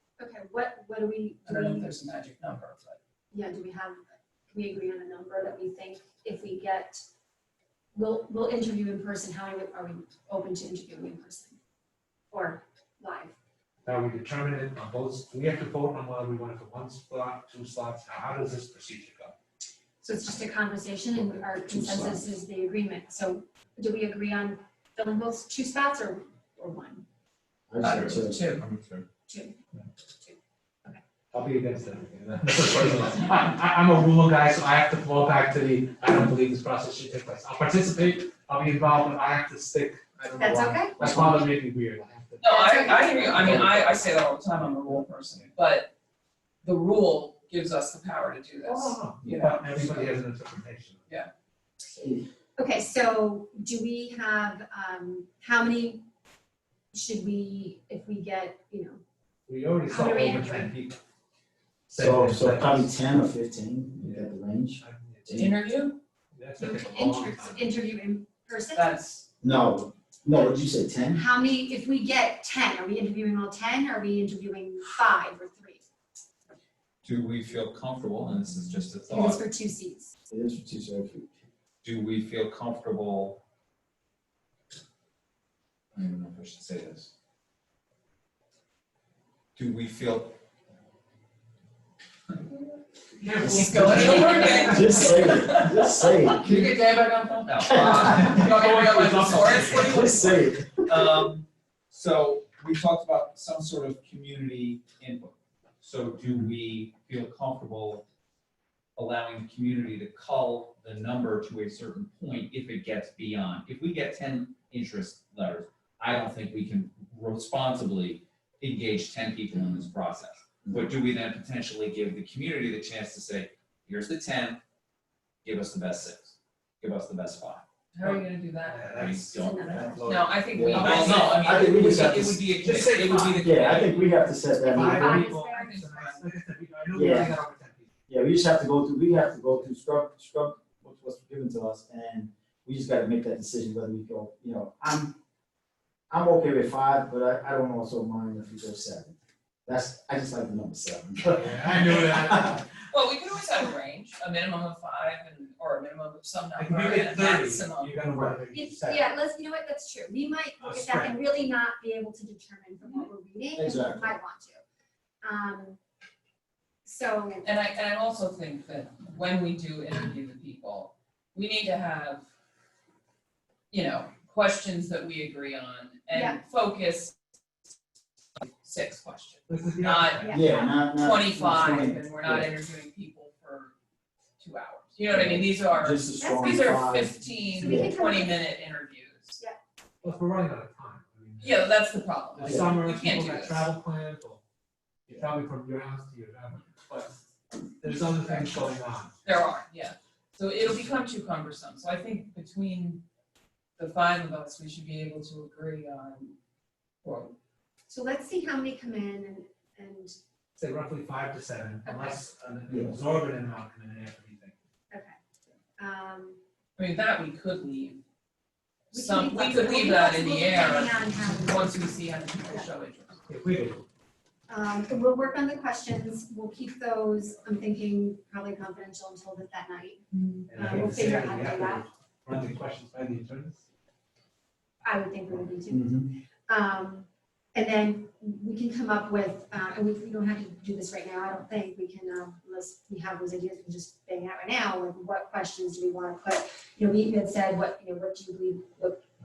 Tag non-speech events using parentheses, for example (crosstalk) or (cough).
Okay, what, what do we, I do don't know if we, there's a magic number, but yeah, do we have, can we agree on a number that we think if we get, we'll, we'll interview in person, how many are we open to interviewing in person? Or live? Now, we determine it on both, we have to vote on whether we want it for one slot, two slots, how how does this procedure go? So it's just a conversation and our consensus is the agreement. So do we agree on filling both two spots or, or one? uh, two. Two? I'll be against everything. (laughs) I, I- I'm a rule guy, so I have to fall back to the, I don't believe this process should take place. I'll participate, I'll be involved, but I have to stick. I don't know That's why. okay? My father made me weird. I have to- No, I, That's I okay. agree, I mean, I, I say that all the time, I'm a rule person, but the rule gives us the power to do this. Oh, you yeah, everybody has an interpretation. Okay, so do we have, um, how many should we, if we get, you know, We already How saw do we over enter ten people. So, so um, Seven. probably ten or fifteen, you got the range? I mean, it's- To interview, that's you gonna can take a long inter- time. interview in person? that's, No, no, what did you say, ten? How many, if we get ten, are we interviewing all ten, are we interviewing five or three? Do we feel comfortable, and this is just a If it's thought, for two seats. It is for two, so if you- do we feel comfortable? I don't even know if I should say this. Do we feel, he's (laughs) going over again. Just say it, just say it. (laughs) You get David on phone? No. Uh, You want me to go (laughs) like the source? What do you want? Just say it. um, so we talked about some sort of community input. So do we feel comfortable allowing the community to cull the number to a certain point if it gets beyond? If we get ten interest letters, I don't think we can responsibly engage ten people in this process. But do we then potentially give the community the chance to say, here's the ten, give us the best six, give us the best five? How are you gonna do that? Yeah, I that's- don't. that's low. No, I think we. Yeah. Well, no, I I mean, think it we would, just have be- it to- would be a just committee, say it would be the. Yeah, I think we have to set that number. Five Five people, is fair. like I said, we- I know we already got over ten people. Yeah, we just have to go through, we have to go through scrub, scrub what's, what's given to us, and we just gotta make that decision whether we go, you know, I'm, I'm okay with five, but I, I don't also mind if we go seven. That's, I just like the number seven. Yeah, I knew that. Well, we can always have a range, a minimum of five and, or a minimum of some Like, number if you get and a thirty, maximum. you're gonna work. It's- Yeah, let's, you know what, that's true, we might Oh, look at that and really not be able to determine from what we're reading, and we Exactly. might want to. Um, so, And I, and I also think that when we do interview the people, we need to have, you know, questions that we agree on and focus on six questions, This is the Not- other thing. Yeah, not, not. twenty-five, not- and we're not Uh, yeah. interviewing people for two hours. You know what I mean? These are, Just a That's- strong these are five. fifteen, We can come up with- twenty-minute interviews. Well, if we're running out of time. I mean, Yeah, that's the problem. The Like, summer, we can't people do got this. travel plans, or you're traveling from your house to your family, but there's other things going on. There are, yeah. So it'll become too cumbersome. So I think between the five of us, we should be able to agree on, or, so let's see how many come in and, and, Say roughly five to seven, Okay. unless an Yeah. absorbent amount come in after you think. um. I mean, that we could leave. We can Some, be we could flexible. leave We'll be that in the flexible air depending on how- once we see how many people show interest. If we do. Um, and we'll work on the questions, we'll keep those, I'm thinking probably confidential until that- that night. And I Uh, hate we'll to say figure it, out how we to have do to run the questions by the attorneys. I would think we would need to. Mhm. Um, and then we can come up with, uh, and we, we don't have to do this right now, I don't think, we can, um, unless we have those ideas, we just bang out right now, like what questions do we wanna put? You know, we even said, what, you know, what do you believe, what